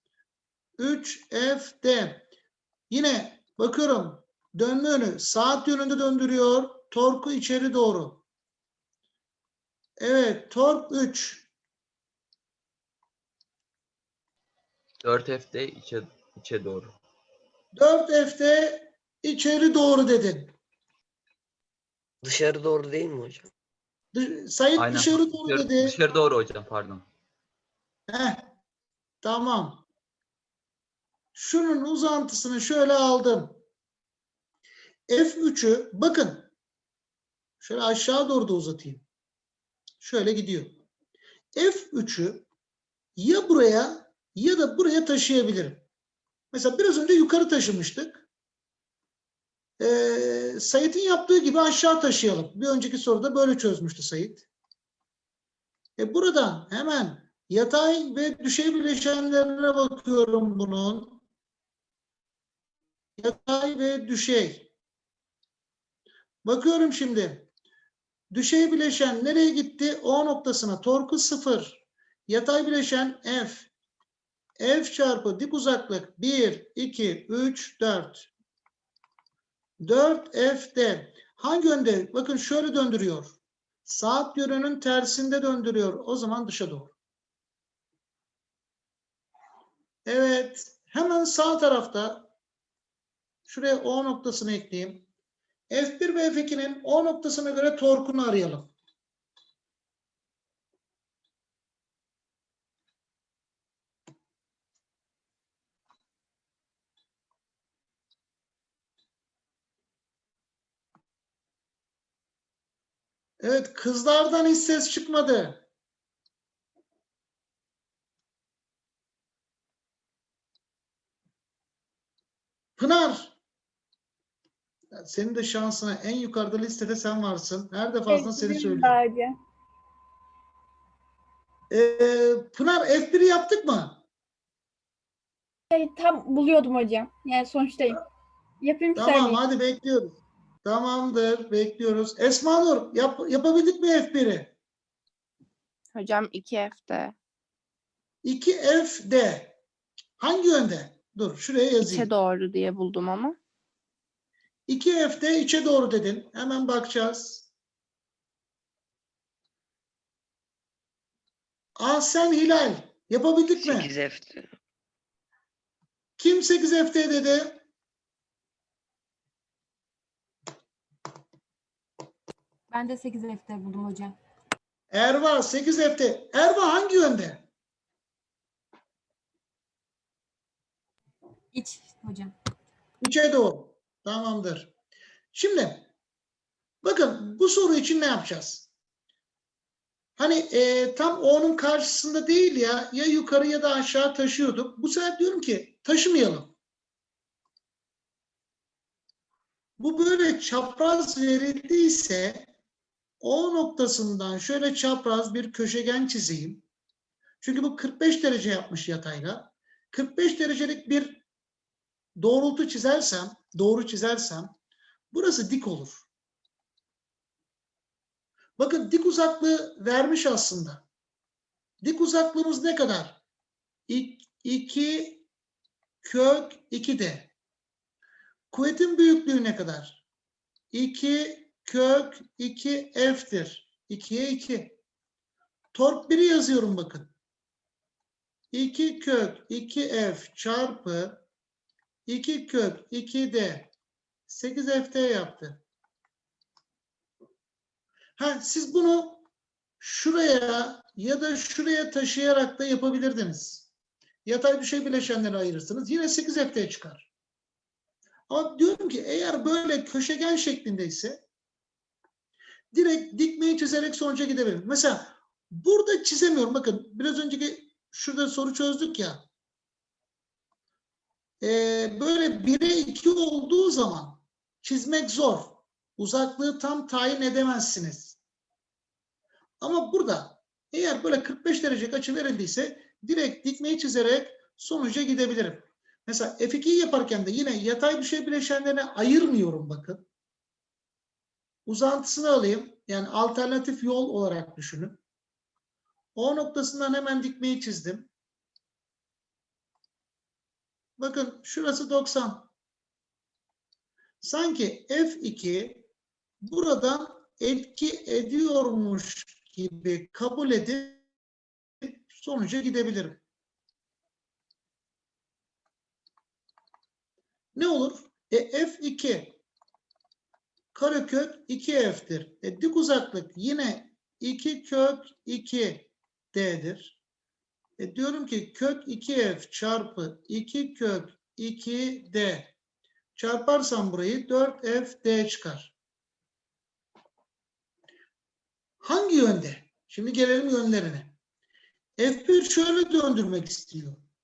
3 F'de. Yine bakıyorum. Dönme yönü saat yönünde döndürüyor. Torku içeri doğru. Evet, tork 3. 4 F'de içe, içe doğru. 4F'de içeri doğru dedin. Dışarı doğru değil mi hocam? Dı- Sayit Aynen. dışarı doğru Dışarı, dedi. dışarı doğru hocam pardon. Heh, tamam. Şunun uzantısını şöyle aldım. F3'ü bakın. Şöyle aşağı doğru da uzatayım. Şöyle gidiyor. F3'ü ya buraya ya da buraya taşıyabilirim. Mesela biraz önce yukarı taşımıştık. Ee, Sayit'in yaptığı gibi aşağı taşıyalım. Bir önceki soruda böyle çözmüştü Sayit. E buradan hemen yatay ve düşey bileşenlerine bakıyorum bunun. Yatay ve düşey. Bakıyorum şimdi. Düşey bileşen nereye gitti? O noktasına. Torku 0. Yatay bileşen F. F çarpı dik uzaklık 1, 2, 3, 4. 4 F'de. Hangi yönde? Bakın şöyle döndürüyor. Saat yönünün tersinde döndürüyor. O zaman dışa doğru. Evet. Hemen sağ tarafta şuraya O noktasını ekleyeyim. F1 ve F2'nin O noktasına göre torkunu arayalım. Evet, kızlardan hiç ses çıkmadı. Pınar. Ya Senin de şansına en yukarıda listede sen varsın. Her defasında seni söylüyorum. Ee, Pınar F1'i yaptık mı? Şey, tam buluyordum hocam. Yani sonuçtayım. Yapayım Tamam söyleyeyim. hadi bekliyoruz. Tamamdır bekliyoruz. Esma Nur yap, yapabildik mi F1'i? Hocam 2F'de. 2F'de. Hangi yönde? Dur şuraya yazayım. içe doğru diye buldum ama. 2F'de içe doğru dedin. Hemen bakacağız. Ahsen Hilal. Yapabildik mi? 8 F'de. Kim 8F'de dedi? Ben de 8 F'de buldum hocam. Erva 8F'de. Erva hangi yönde? İç hocam. İçe doğru. Tamamdır. Şimdi bakın bu soru için ne yapacağız? Hani e, tam O'nun karşısında değil ya ya yukarı ya da aşağı taşıyorduk. Bu sefer diyorum ki taşımayalım. Bu böyle çapraz verildiyse O noktasından şöyle çapraz bir köşegen çizeyim. Çünkü bu 45 derece yapmış yatayla. 45 derecelik bir doğrultu çizersem, doğru çizersem burası dik olur. Bakın dik uzaklığı vermiş aslında. Dik uzaklığımız ne kadar? 2 kök 2 de. Kuvvetin büyüklüğü ne kadar? 2 kök 2 F'tir. 2'ye 2. Tork 1'i yazıyorum bakın. 2 kök 2 F çarpı 2 kök 2 de 8 FT yaptı. Ha, siz bunu şuraya ya da şuraya taşıyarak da yapabilirdiniz. Yatay düşey bileşenleri ayırırsınız. Yine 8F'de çıkar. Ama diyorum ki eğer böyle köşegen şeklindeyse direkt dikmeyi çizerek sonuca gidebilirim. Mesela burada çizemiyorum. Bakın biraz önceki şurada soru çözdük ya. Ee, böyle 1'e 2 olduğu zaman çizmek zor. Uzaklığı tam tayin edemezsiniz. Ama burada eğer böyle 45 derece açı verildiyse direkt dikmeyi çizerek sonuca gidebilirim. Mesela F2'yi yaparken de yine yatay düşey bileşenlerine ayırmıyorum bakın. Uzantısını alayım. Yani alternatif yol olarak düşünün. O noktasından hemen dikmeyi çizdim. Bakın şurası 90. Sanki F2 buradan etki ediyormuş gibi kabul edip sonuca gidebilirim. Ne olur? E, F2 karekök 2F'tir. E, dik uzaklık yine 2 kök 2 D'dir. E, diyorum ki kök 2F çarpı 2 kök 2 D. Çarparsam burayı 4F D çıkar. Hangi yönde? Şimdi gelelim yönlerine. F1 şöyle döndürmek istiyor.